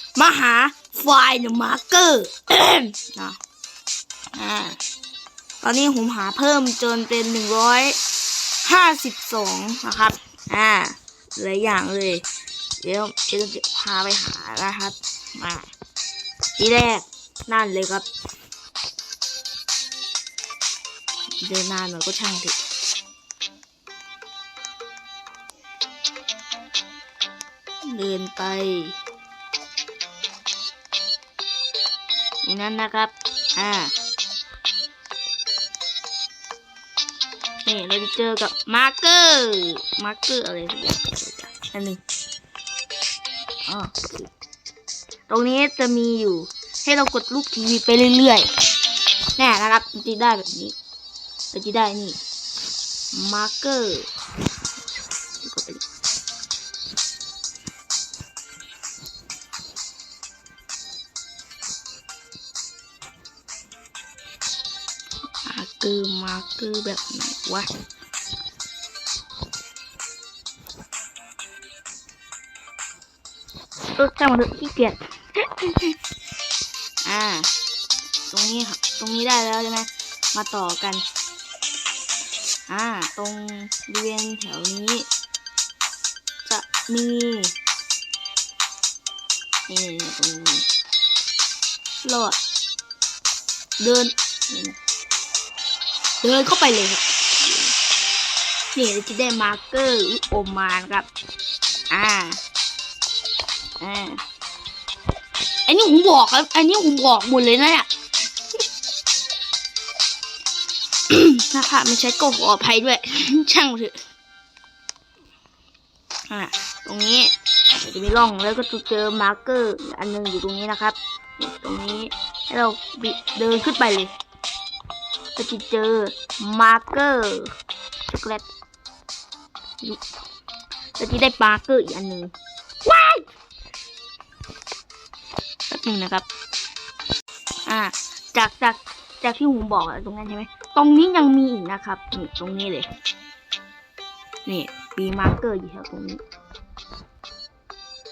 มาหาไฟล์มาร์เกอร์นะอ่าตอนนี้ผมหาเพิ่มจนเป็นหนึ่งร้อยห้าสิบสองนะครับ อ่าหลายอย่างเลย เดี๋ยวเดี๋ยวจะพาไปหานะครับ มาที่แรกนั่นเลยครับ เดินนานหน่อยก็ช่างเถอะ เดินไปอย่างนั้นนะครับ อ่า นี่เราจะเจอกับมาร์เกอร์ มาร์เกอร์อะไรสักอย่างอันหนึ่งอ๋อตรงนี้จะมีอยู่ ให้เรากดลูกทีวีไปเรื่อยๆแน่นะครับมันจะได้แบบนี้เราจะได้นี่ มาร์เกอร์ อร์มาร์เกอร์แบบไหนวะเออช่างมันเถอขี้เกียจอ่า ตรงนี้ตรงนี้ได้แล้วใช่ไหมมาต่อกัน อ่า ตรงบริเวณแถวนี้ จะมีนี่ตรงนี้รอดเดินนี่นะ เดินเข้าไปเลยครับนี่เราจะได้มาร์เกอร์โอมานครับ อ่า อ่า อันนี้ผมบอกครับ อันนี้ผมบอกหมดเลยนะเนี่ยนะคะไม่ใช่ก็ขออภัยด้วย ช่างเถอะ อ่า ตรงนี้จะมีร่องแล้วก็จะเจอมาร์เกอร์ อันหนึงอยู่ตรงนี้นะครับ ตรงนี้ให้เราเดินขึ้นไปเลย ก็จะเจอมาร์เกอร์ช็อกโกแลตนี่แล้วที่ได้มาร์เกอร์อีกอันหนึ่งว้ายแป๊บหนึงนะครับ อ่า จากจากจากที่ผมบอกตรงนั้นใช่ไหม ตรงนี้ยังมีอีกนะครับนี่ตรงนี้เลย นี่มีมาร์เกอร์อยู่แถวตรงนี้